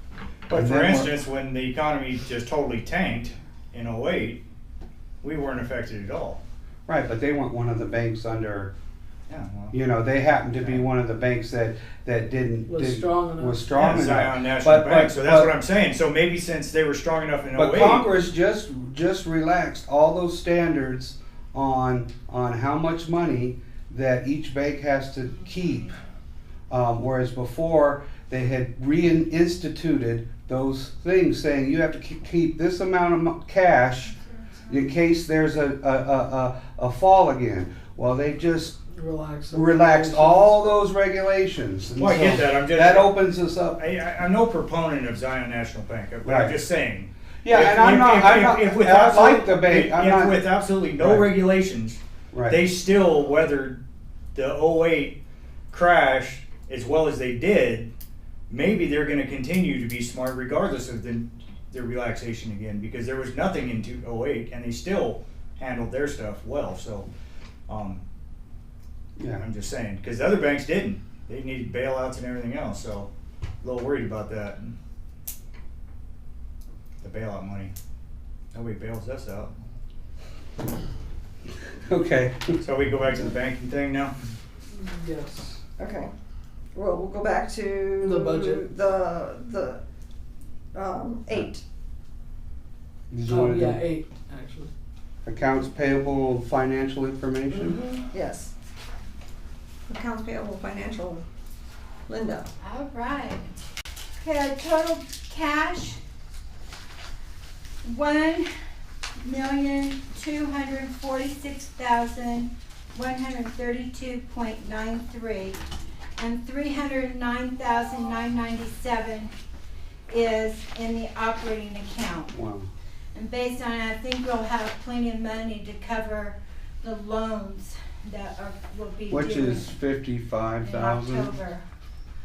But And for then we're- instance, when the economy just totally tanked in 08, we weren't affected at all. Right, but they weren't one of the banks under. Yeah, well, You know, they happened to be one of the banks that that didn't Was did- strong enough. Was yeah, strong enough. Zion National But- Bank. but- so that's but- what I'm saying. So maybe since they were strong enough in But 08, Congress just just relaxed all those standards on on how much money that each bank has to keep, um, whereas before they had reinstituted those things, saying you have to ke- keep this amount of mo- cash in case there's a a, a, a, a fall again. Well, they just Relax. relaxed all those regulations. and Well, Oh, I get so that. I'm just- that opens us up. I, I, I'm no proponent of Zion National Bank, but Right. I'm just saying. Yeah, if- and I'm if- not. if- I'm if- not. if with I like absolute- the bank. If, I'm if not. with absolutely no Right. regulations, right. they still weathered the 08 crash as well as they did. Maybe they're going to continue to be smart regardless of the, their relaxation again because there was nothing in 08 and they still handled their stuff well. So um, yeah. I'm just saying because the other banks didn't. They needed bailouts and everything else. So a little worried about that. The bailout money. Nobody bails us out. Okay. So we go back to the banking thing now? Yes. Okay. Well, we'll go back to The budget. The the um, eight. Did you Oh want to yeah, do eight actually. accounts payable financial information? Yes. Accounts payable, financial. Linda. All right. Okay, our total cash, one million, two hundred forty-six thousand, one hundred thirty-two point nine three, and three hundred nine thousand, nine ninety-seven is in the operating account. Wow. And based on, it, I think we'll have plenty of money to cover the loans that are, will be due Which is in fifty-five thousand? Mm-hmm. October.